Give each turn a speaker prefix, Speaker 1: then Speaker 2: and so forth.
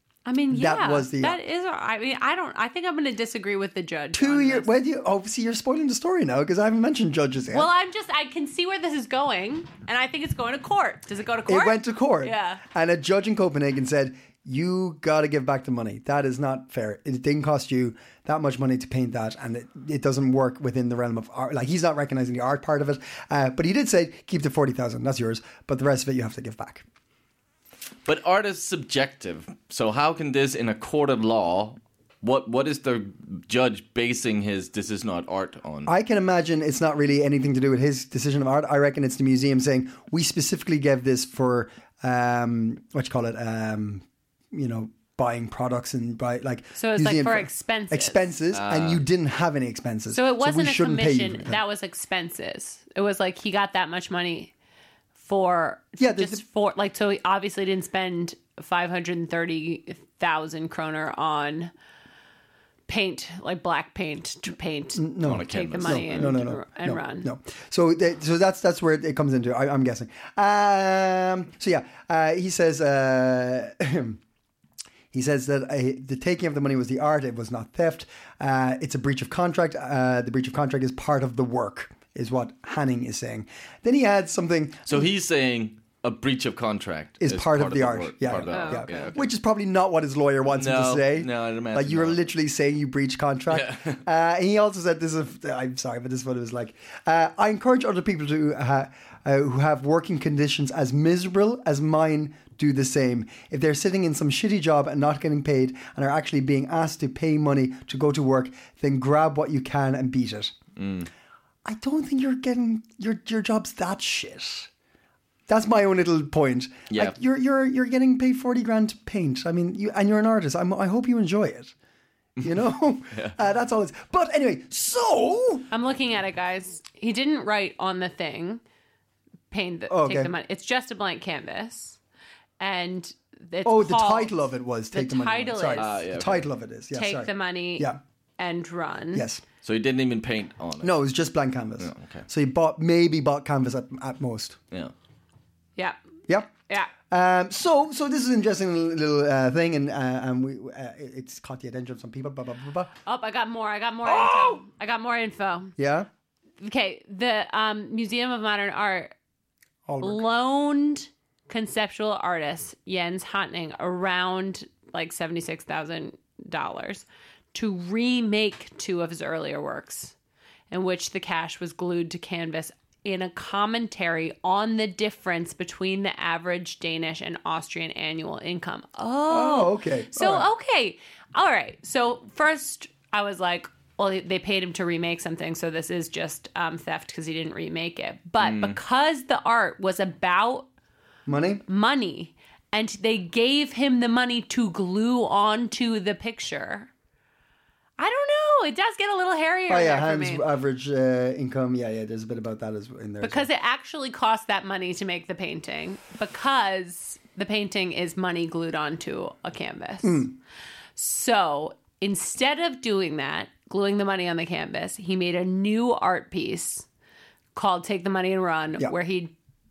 Speaker 1: I mean, yeah,
Speaker 2: That was the-
Speaker 1: that is. I mean, I don't. I think I'm going to disagree with the judge.
Speaker 2: Two
Speaker 1: on
Speaker 2: years.
Speaker 1: this.
Speaker 2: Well, you, oh, see, you're spoiling the story now because I haven't mentioned judges yet.
Speaker 1: Well, I'm just. I can see where this is going, and I think it's going to court. Does it go to court?
Speaker 2: It went to court.
Speaker 1: Yeah.
Speaker 2: And a judge in Copenhagen said, You got to give back the money. That is not fair. It didn't cost you that much money to paint that, and it, it doesn't work within the realm of art. Like, he's not recognizing the art part of it. Uh, but he did say, Keep the 40,000, that's yours, but the rest of it you have to give back.
Speaker 3: But art is subjective. So how can this, in a court of law, what what is the judge basing his "this is not art" on?
Speaker 2: I can imagine it's not really anything to do with his decision of art. I reckon it's the museum saying, We specifically gave this for, um, what you call it, um, you know, buying products and buy like
Speaker 1: So it's like
Speaker 2: museum
Speaker 1: for expenses. Ah.
Speaker 2: expenses and you didn't have any expenses
Speaker 1: so it wasn't
Speaker 2: we
Speaker 1: a
Speaker 2: shouldn't pay you
Speaker 1: commission.
Speaker 2: for that.
Speaker 1: That was expenses. It was like he got that much money for
Speaker 2: Yeah, the-
Speaker 1: just for like so he obviously didn't spend five hundred and thirty thousand kroner on paint like black paint to paint no
Speaker 3: on a
Speaker 1: take the
Speaker 3: canvas.
Speaker 1: money and,
Speaker 2: no, no, no,
Speaker 1: and
Speaker 2: no,
Speaker 1: run
Speaker 2: No, so that, so that's that's where it comes into. I, I'm guessing. Um, so yeah, uh, he says uh, he says that uh, the taking of the money was the art. It was not theft. Uh, it's a breach of contract. Uh, the breach of contract is part of the work, is what Hanning is saying. Then he adds something
Speaker 3: so he's saying a breach of contract
Speaker 2: is, part, of the art.
Speaker 3: work-
Speaker 2: yeah,
Speaker 3: part of the
Speaker 2: yeah. Oh,
Speaker 3: work. Yeah, okay.
Speaker 2: which is probably not what his lawyer wants him to
Speaker 3: No,
Speaker 2: say.
Speaker 3: no, I'd imagine
Speaker 2: Like you were
Speaker 3: not.
Speaker 2: literally saying you breach contract. uh, he also said this is. I'm sorry, but this one was like, uh, I encourage other people to uh, uh, who have working conditions as miserable as mine do the same. If they're sitting in some shitty job and not getting paid, and are actually being asked to pay money to go to work, then grab what you can and beat it. I don't think you're getting your your job's that shit. That's my own little point.
Speaker 3: Yeah.
Speaker 2: Like you're you're you're getting paid forty grand to paint. I mean, you and you're an artist. I'm, I hope you enjoy it. You know, uh, that's all it's. But anyway, so
Speaker 1: I'm looking at it, guys. He didn't write on the thing, paint the,
Speaker 2: Oh, okay.
Speaker 1: take the money. It's just a blank canvas. And it's
Speaker 2: oh, the
Speaker 1: called
Speaker 2: title of it was
Speaker 1: The
Speaker 2: take the, money. Run."
Speaker 1: title
Speaker 2: Sorry,
Speaker 1: is- Ah,
Speaker 3: yeah,
Speaker 2: the
Speaker 3: okay.
Speaker 2: title of it is yeah,
Speaker 1: Take
Speaker 2: sorry.
Speaker 1: the Money Mm-hmm.
Speaker 2: Yeah,
Speaker 1: and Run.
Speaker 2: yes.
Speaker 3: So he didn't even paint on it.
Speaker 2: No, it was just blank canvas.
Speaker 3: Oh, okay.
Speaker 2: So you bought maybe bought canvas at, at most.
Speaker 3: Yeah.
Speaker 1: Yeah.
Speaker 2: Yep.
Speaker 1: Yeah.
Speaker 2: Um, so, so this is an interesting little, little uh, thing, and uh, and we uh, it- it's caught the attention of some people. Blah, blah, blah, blah.
Speaker 1: Oh, I got more. I got more
Speaker 2: Oh!
Speaker 1: info. I got more info.
Speaker 2: Yeah,
Speaker 1: Okay. The um, Museum of Modern Art
Speaker 2: Hallmark.
Speaker 1: loaned conceptual artist Jens Hotning around like $76,000 to remake two of his earlier works, in which the cash was glued to canvas in a commentary on the difference between the average Danish and Austrian annual income. Oh,
Speaker 2: Oh, okay.
Speaker 1: so
Speaker 2: All right.
Speaker 1: okay, all right. So first, I was like, well, they paid him to remake something, so this is just um, theft because he didn't remake it. But
Speaker 2: Hmm.
Speaker 1: because the art was about
Speaker 2: money.
Speaker 1: money, and they gave him the money to glue onto the picture. I don't know. It does get a little hairier.
Speaker 2: Oh yeah,
Speaker 1: there for
Speaker 2: Hans
Speaker 1: me.
Speaker 2: average uh, income. Yeah, yeah. There's a bit about that as in there. as
Speaker 1: Because it actually cost that money to make the painting, because the painting is money glued onto a canvas.
Speaker 2: Hmm.
Speaker 1: So instead of doing that, gluing the money on the canvas, he made a new art piece called Take the Money and Run,
Speaker 2: Yeah.
Speaker 1: where he